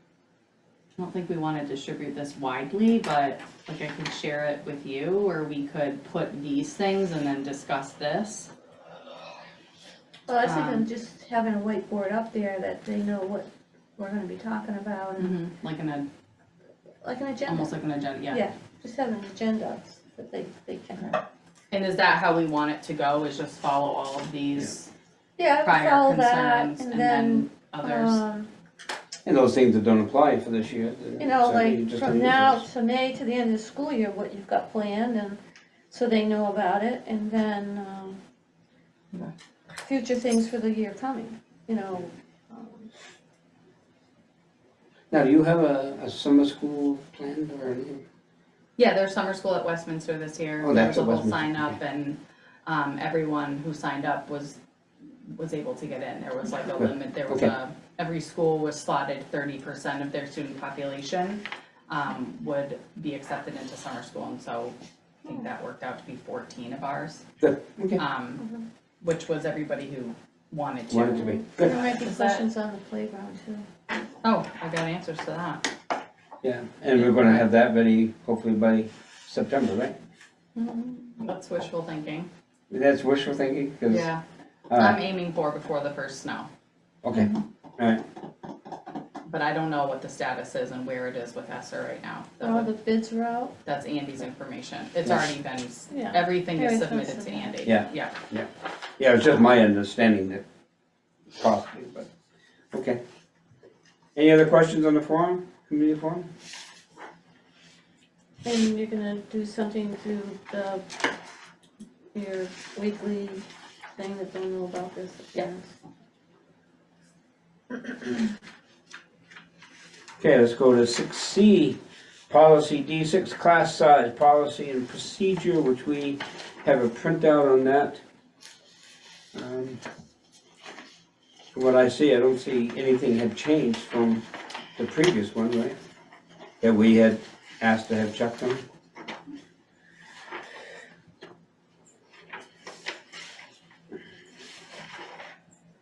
I don't think we wanna distribute this widely, but like I could share it with you, or we could put these things and then discuss this. Well, I was thinking Um, just having a whiteboard up there that they know what we're gonna be talking about and Like an, ag- like an agenda. almost like an agenda, yeah. Yeah, just having an agenda that they, they can, uh, And is that how we want it to go, is just follow all of these yeah, I would prior follow that concerns and and then, then others? um, And those things that don't apply for this year. you know, so you like just from leave now those. to May to the end of the school year, what you've got planned and so they know about it and then, um, Okay. future things for the year coming, you know, um, Now, do you have a, a summer school planned or anything? Yeah, there's summer school at Westminster this year. Oh, There that's was a at whole sign Westminster, up and, um, everyone who signed up was, was able to get in. There was like a limit, there was Okay. a, every school was slotted thirty percent of their student population, um, would be accepted into summer school, and so I think that worked out to be fourteen of ours. Good, okay, Um, which was everybody who wanted to. wanted to be, there good, might be Is that- questions on the playground too. Oh, I got answers to that. yeah, and we're gonna have that ready hopefully by September, right? Mm-hmm. That's wishful thinking. That's wishful thinking, cause, Yeah, I'm alright, aiming for before the first snow. okay, alright, But I don't know what the status is and where it is with ESER right now. That All would- the bids are out. That's Andy's information. It's Yes. already been, Yeah. everything is Everything's submitted to submitted. Andy. Yeah. Yeah. yeah, it's just my understanding that possibly, but, okay. Any other questions on the forum, community forum? And you're gonna do something through the, your weekly thing that they'll know about this, yes. Okay, let's go to six C, policy D six, class size, policy and procedure, which we have a printout on that. Um, From what I see, I don't see anything had changed from the previous one, right? That we had asked to have checked on.